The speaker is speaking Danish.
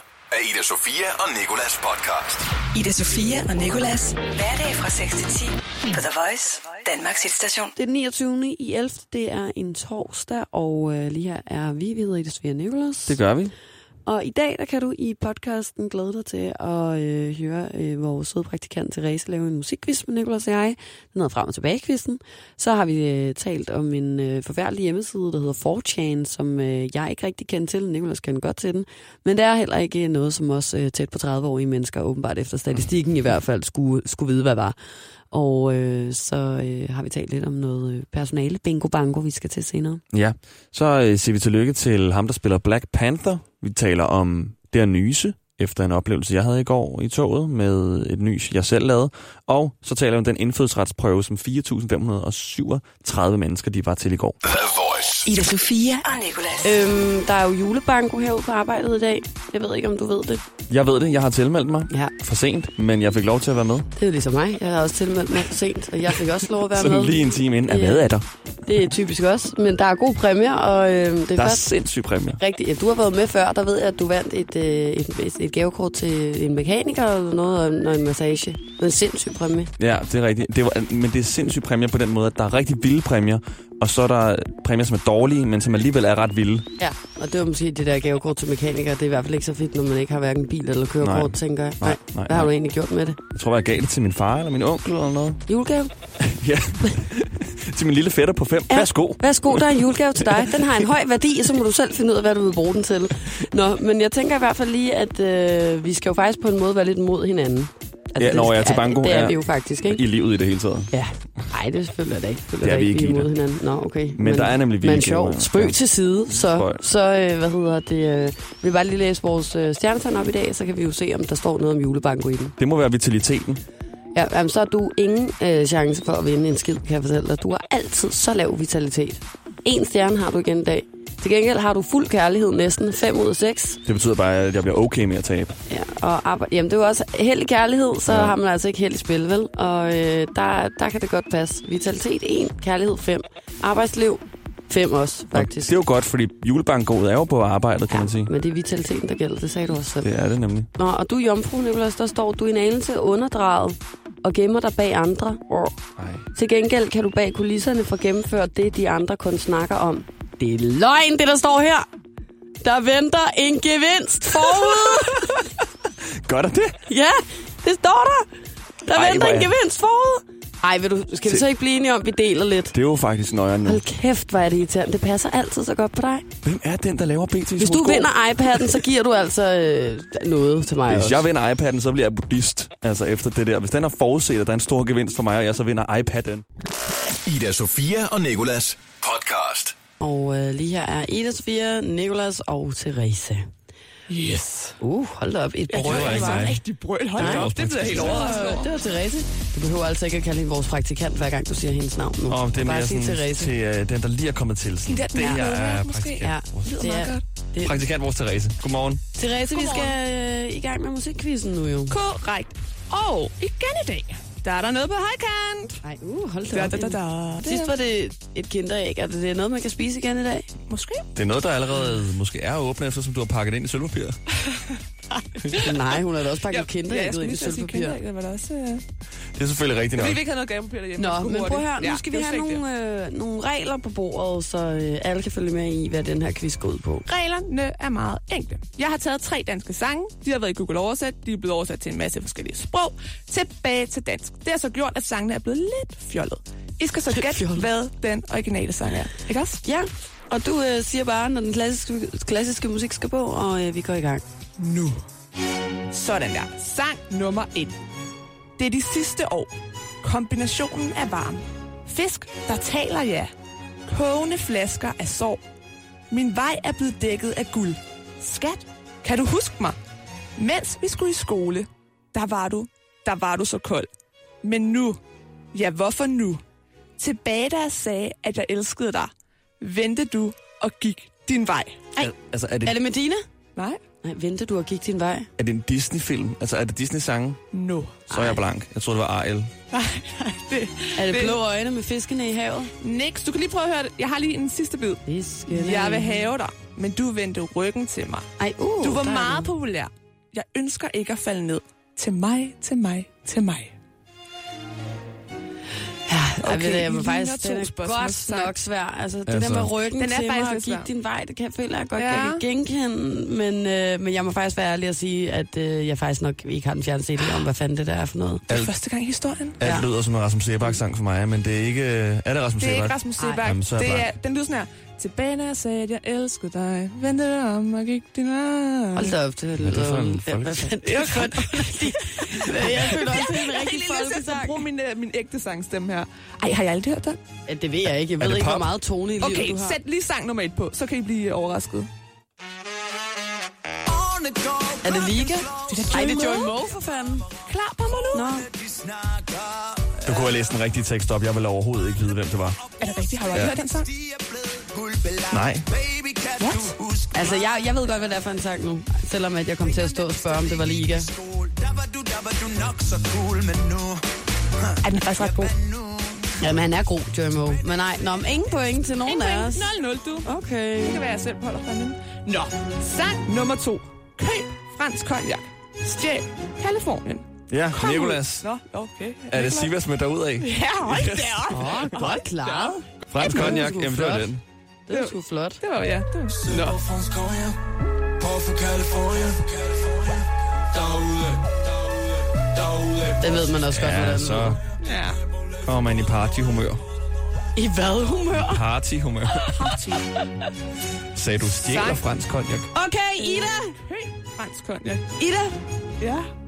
Ida Sofia og Nikolas podcast. Ida Sofia og Nikolas. Hverdag fra 6 til 10 på The Voice, Danmarks hitstation. Det er den 29. i 11. Det er en torsdag, og øh, lige her er vi videre i det svære Nicolas. Det gør vi. Og i dag der kan du i podcasten glæde dig til at øh, høre øh, vores søde praktikant Therese lave en musikquiz med Nicolas og jeg. Den hedder Frem og tilbage quizzen. Så har vi øh, talt om en øh, forfærdelig hjemmeside, der hedder 4chan, som øh, jeg ikke rigtig kender til. Nicolas kender godt til den. Men det er heller ikke noget, som os øh, tæt på 30-årige mennesker, åbenbart efter statistikken i hvert fald, skulle, skulle vide, hvad var. Og øh, så øh, har vi talt lidt om noget øh, personale bingo-bango, vi skal til senere. Ja. Så øh, siger vi tillykke til ham, der spiller Black Panther. Vi taler om det at nyse efter en oplevelse, jeg havde i går i toget med et nys, jeg selv lavede. Og så taler vi om den indfødsretsprøve, som 4.537 mennesker de var til i går. The Voice. Ida Sofia og Nikolas. Øh, Øhm, der er jo julebanko herude på arbejdet i dag. Jeg ved ikke, om du ved det. Jeg ved det, jeg har tilmeldt mig Ja, for sent, men jeg fik lov til at være med. det er jo ligesom mig. Jeg har også tilmeldt mig for sent, og jeg fik også lov at være Sådan med. lige en time inden. Ja. Ja. Hvad er der? Det er typisk også, men der er gode præmier, og øhm, det er, Der er først sindssygt præmier. rigtigt. Ja, du har været med før, der ved jeg, at du vandt et, øh, et, et, et gavekort til en mekaniker eller noget, og en, og en massage. Det var en sindssyg præmie. Ja, det er rigtigt. Det var, men det er sindssygt præmier på den måde, at der er rigtig vilde præmier, og så er der præmier, som er dårlige, men som alligevel er ret vilde. Ja, og det var måske det der gavekort til mekanikere. Det er i hvert fald ikke så fedt, når man ikke har hverken bil eller kørekort, Nej. tænker jeg. Nej, Nej. nej, Hvad har nej. du egentlig gjort med det? Jeg tror, jeg er galt til min far eller min onkel eller noget. Julegave? Ja. til min lille fætter på fem. Ja. Værsgo. Værsgo, der er en julegave til dig. Den har en høj værdi, og så må du selv finde ud af, hvad du vil bruge den til. Nå, men jeg tænker i hvert fald lige, at øh, vi skal jo faktisk på en måde være lidt mod hinanden. Altså, Ja, når jeg er til banko, Det er ja. vi jo faktisk, I ikke? livet i det hele taget. Ja. Nej, det selvfølgelig er det ikke. Selvfølgelig Det er vi vi ikke, er mod Ida. hinanden. Nå, okay. Men, der er nemlig Men vilde sjov. gaver, ja. Spøg til side, så, Spøg. så øh, hvad hedder det? Øh, vi vil bare lige læse vores øh, stjernetegn op i dag, så kan vi jo se, om der står noget om julebanko i den. Det må være vitaliteten. Ja, jamen, så har du ingen øh, chance for at vinde en skid, kan jeg fortælle dig. Du har altid så lav vitalitet. En stjerne har du igen i dag. Til gengæld har du fuld kærlighed næsten. 5 ud af 6. Det betyder bare, at jeg bliver okay med at tabe. Ja, og arbejde. Jamen, det er jo også held i kærlighed, så ja. Ja. har man altså ikke held i spil, vel? Og øh, der, der kan det godt passe. Vitalitet 1, kærlighed 5. Arbejdsliv 5 også, Og faktisk. det er jo godt, fordi julebankgået er jo på arbejdet, kan man sige. Men det er vitaliteten, der gælder. Det sagde du også selv. Det er det nemlig. Nå, og du, jomfru, Nicolas, der står, du er en anelse underdraget og gemmer dig bag andre. Ej. Til gengæld kan du bag kulisserne få gennemført det, de andre kun snakker om. Det er løgn, det der står her. Der venter en gevinst forud. Gør der det? ja, det står der. Der Ej, Ej, venter hvor en er- gevinst forud. Ej, vil du, skal vi Til- så ikke blive enige om, at vi deler lidt? Det er jo faktisk nøjeren nu. Hold kæft, hvor er det irriterende. Det passer altid så godt på dig. Hvem er den, der laver BT's Hvis du hovedgård? vinder iPad'en, så giver du altså øh, noget til mig Hvis også. jeg vinder iPad'en, så bliver jeg buddhist. Altså efter det der. Hvis den har forudset, at der er en stor gevinst for mig, og jeg så vinder iPad'en. Ida Sofia og Nikolas podcast. Og øh, lige her er Ida Sofia, Nicolas og Therese. Yes. Uh, hold da op. Et brøl. det var ikke mig. rigtig brøl. Hold da op. Det blev helt overrasket Det var Therese. Du behøver altså ikke at kalde hende vores praktikant, hver gang du siger hendes navn nu. Og det er Bare mere sige sådan Therese. til øh, den, der lige er kommet til. Sådan, Den, det der er noget er med, måske. praktikant. Ja, det er... Det. Praktikant vores Therese. Godmorgen. Therese, vi skal øh, i gang med musikquizzen nu jo. Korrekt. Og igen i dag, der er der noget på højkant. Nej, uh, hold da Da, op. da, da, da. Sidst var det et kinderæg. Er det det er noget, man kan spise igen i dag? Måske. Det er noget, der allerede måske er åbnet, eftersom du har pakket ind i sølvpapir. Nej, hun har da også pakket ja, jeg kinderægget skulle ind i lige til at sige sølvpapir. kinderæg, det var da også... Øh... Det er selvfølgelig rigtigt nok. Fordi vi ikke havde noget gavepapir derhjemme. Nå, vi skulle men prøv hurtigt. her, nu skal det vi var have slet ikke nogle, øh, nogle regler på bordet, så øh, alle kan følge med i, hvad den her quiz går ud på. det. Reglerne er meget enkle. Jeg har taget tre danske sange. De har været i Google oversat. De er blevet oversat til en masse forskellige sprog. Tilbage til dansk. Det har så gjort, at sangene er blevet lidt fjollet. I skal så gætte, fjollet. hvad den originale sang er. Ikke også? Ja, og du øh, siger bare, når den klassiske, klassiske musik skal på, og øh, vi går i gang. nu. Sådan der. Sang nummer 1. Det er de sidste år. Kombinationen af varme. Fisk, der taler ja. Kogende flasker af sorg. Min vej er blevet dækket af guld. Skat, kan du huske mig? Mens vi skulle i skole, der var du, der var du så kold. Men nu, ja hvorfor nu? Tilbage da jeg sagde, at jeg elskede dig, vendte du og gik din vej. Ej, Altså, er det, er det Medina? Nej, Nej, vente, du har gik din vej. er det en Disney-film? Altså, er det Disney-sange? nu. No. Så er jeg blank. Jeg tror, det var Ariel. Nej, nej, det... Er det det- blå øjne med fiskene i havet? Niks, du kan lige prøve at høre det. Jeg har lige en sidste bid. Fiskene. Jeg vil have dig, men du vendte ryggen til mig. Ej, uh, Du var der er meget den. populær, Jeg ønsker ikke at falde ned. Til mig, til mig, til mig. Ja, okay, Okay, det, jeg I må ligner faktisk, to den er spørgsmål, godt tak. nok svær. Altså, det Altså. der med ryggen Den er til mig faktisk og lidt gik svær. din vej, det kan, føler jeg godt, Ja. ja. jeg kan genkende. Men, øh, men jeg må faktisk være ærlig at sige, at øh, jeg faktisk nok ikke har den fjerneste idé om, hvad fanden det der er for noget. Det er Alt- første gang i historien. Alt Ja. lyder som en Rasmus Sebak-sang for mig, men det er ikke... Er det Rasmus Det er Sebak? ikke Rasmus Ej. Sebak. Jamen, så er jeg Det er, blank. den lyder sådan her. Tilbage, når jeg sagde, at jeg elskede dig. Vendte dig om og gik din vej. Hold da op, det Hvad er det for lyder... en Ja, hvad folkesang? fanden- Det er godt. Jeg føler også, det er en rigtig folkesang. Brug min, øh, min ægte sangstemme her. Ej, har jeg aldrig hørt den? Ja, det ved jeg ikke. Jeg Er ved det ikke, hvor pop? meget tone i livet Okay, du har. sæt lige sang nummer et på, så kan I blive overrasket. Er det Liga? Nej, det er Joy Moe for fanden. Klar på mig nu? Nå, Du kunne have læst den rigtige tekst op. Jeg vil overhovedet ikke vide, hvem det var. Er det rigtigt? Har du aldrig hørt den sang? Nej. altså jeg, jeg ved godt, hvad det er for en sang nu. Selvom at jeg kom til at stå og spørge, om det var Liga. Ej, den er faktisk ret god. Jamen, han er god, Joy Moe. Men nej, nå, men ingen point til nogen af os. 0-0, du. Okay. Det kan være, jeg selv holder fra den. Nå, sang nummer to. Køb fransk konjak. Stjæl Kalifornien. Ja, Kom ud. Nikolas. Nå, okay. Er det Sivas med derudad? Ja, hold da op. Åh, oh, godt klaret. Fransk Det er cognac, sgu jamen det var flot. den. Det er sgu flot. Det var, ja. Det var. Nå. Det ved man også godt, Ja, hvordan så Ja. kommer man i partyhumør. I hvad humør? Partyhumør. Sagde du stjæler Sang. fransk cognac? Okay, Ida. Køb fransk konjak. Ida. Ja.